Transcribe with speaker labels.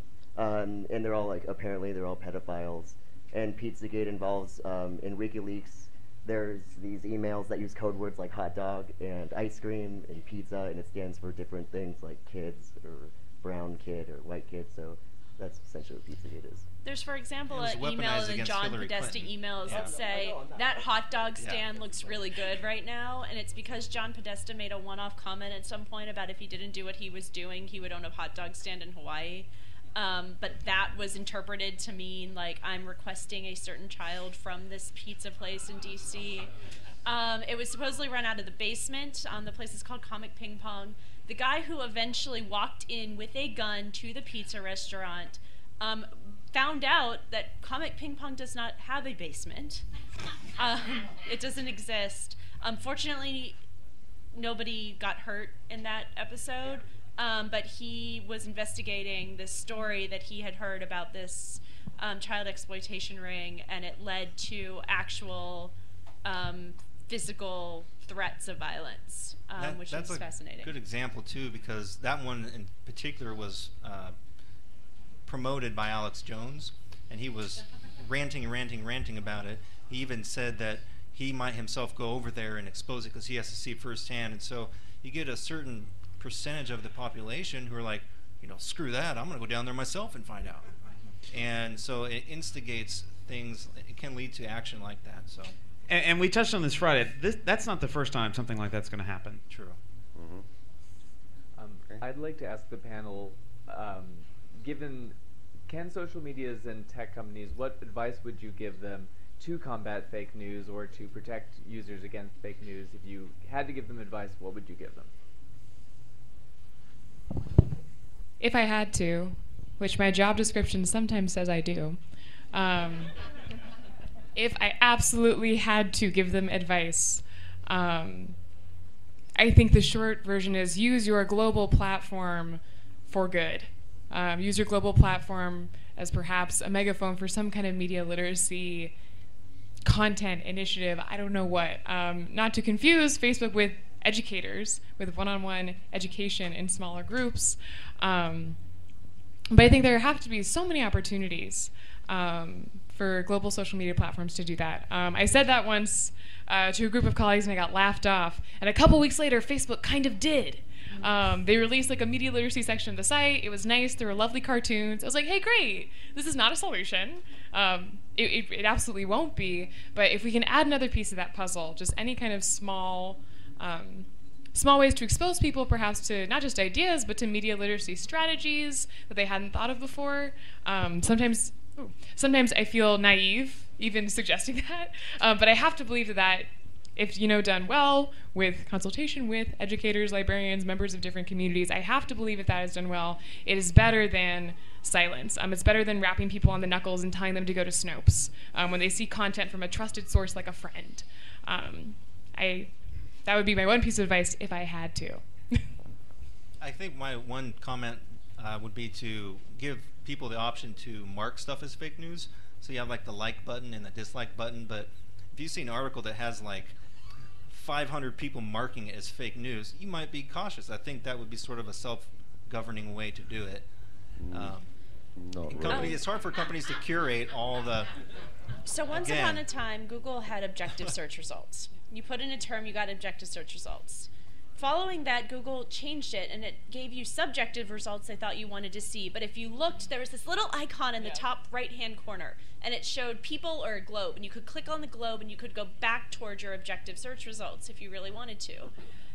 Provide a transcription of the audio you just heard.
Speaker 1: um, and they're all like apparently they're all pedophiles. And Pizzagate involves um, in WikiLeaks. There's these emails that use code words like hot dog and ice cream and pizza, and it stands for different things like kids or brown kid or white kid. So that's essentially what Pizzagate is.
Speaker 2: There's, for example, an email in
Speaker 3: against
Speaker 2: John
Speaker 3: Hillary
Speaker 2: Podesta
Speaker 3: Clinton.
Speaker 2: emails
Speaker 3: Yeah.
Speaker 2: that say that hot dog stand looks really good right now, and it's because John Podesta made a one-off comment at some point about if he didn't do what he was doing, he would own a hot dog stand in Hawaii. Um, but that was interpreted to mean like I'm requesting a certain child from this pizza place in DC. Um, it was supposedly run out of the basement. Um, the place is called Comet Ping Pong. The guy who eventually walked in with a gun to the pizza restaurant um, found out that Comet Ping Pong does not have a basement. Um, it doesn't exist. Unfortunately, nobody got hurt in that episode. Um, but he was investigating this story that he had heard about this um, child exploitation ring, and it led to actual um, physical threats of violence, um,
Speaker 3: That-
Speaker 2: which
Speaker 3: that's
Speaker 2: is
Speaker 3: a
Speaker 2: fascinating.
Speaker 3: Good example too, because that one in particular was uh, promoted by Alex Jones, and he was ranting, ranting, ranting about it. He even said that he might himself go over there and expose it because he has to see it firsthand. And so you get a certain percentage of the population who are like, you know, screw that, I'm going to go down there myself and find out. And so it instigates things. It can lead to action like that. So
Speaker 4: And, and we touched on this Friday. This, that's not the first time something like that's going to happen.
Speaker 3: true.
Speaker 5: Um, I'd like to ask the panel, um, given can social medias and tech companies, what advice would you give them to combat fake news or to protect users against fake news? If you had to give them advice, what would you give them?
Speaker 6: If I had to, which my job description sometimes says I do, um, if I absolutely had to give them advice, um, I think the short version is use your global platform for good. Um, use your global platform as perhaps a megaphone for some kind of media literacy content initiative. I don't know what. Um, not to confuse Facebook with educators, with one on one education in smaller groups. Um, but I think there have to be so many opportunities um, for global social media platforms to do that. Um, I said that once uh, to a group of colleagues and I got laughed off. And a couple weeks later, Facebook kind of did. Um, they released like a media literacy section of the site. It was nice. There were lovely cartoons. I was like, hey, great. This is not a solution. Um, it, it, it absolutely won't be. But if we can add another piece of that puzzle, just any kind of small um, small ways to expose people perhaps to not just ideas but to media literacy strategies that they hadn't thought of before. Um, sometimes ooh, sometimes i feel naive even suggesting that um, but i have to believe that if you know done well with consultation with educators librarians members of different communities i have to believe if that is done well it is better than silence. Um, it's better than rapping people on the knuckles and telling them to go to snopes um, when they see content from a trusted source like a friend. Um, i that would be my one piece of advice if I had to.
Speaker 3: I think my one comment uh, would be to give people the option to mark stuff as fake news. So you have like the like button and the dislike button. But if you see an article that has like 500 people marking it as fake news, you might be cautious. I think that would be sort of a self-governing way to do it.
Speaker 7: Mm.
Speaker 3: Um,
Speaker 7: Not
Speaker 3: and
Speaker 7: really.
Speaker 3: it's hard for companies to curate all the.
Speaker 2: So once
Speaker 3: Again.
Speaker 2: upon a time, Google had objective search results. You put in a term, you got objective search results. Following that, Google changed it and it gave you subjective results they thought you wanted to see. But if you looked, there was this little icon in the top right hand corner and it showed people or a globe. And you could click on the globe and you could go back towards your objective search results if you really wanted to.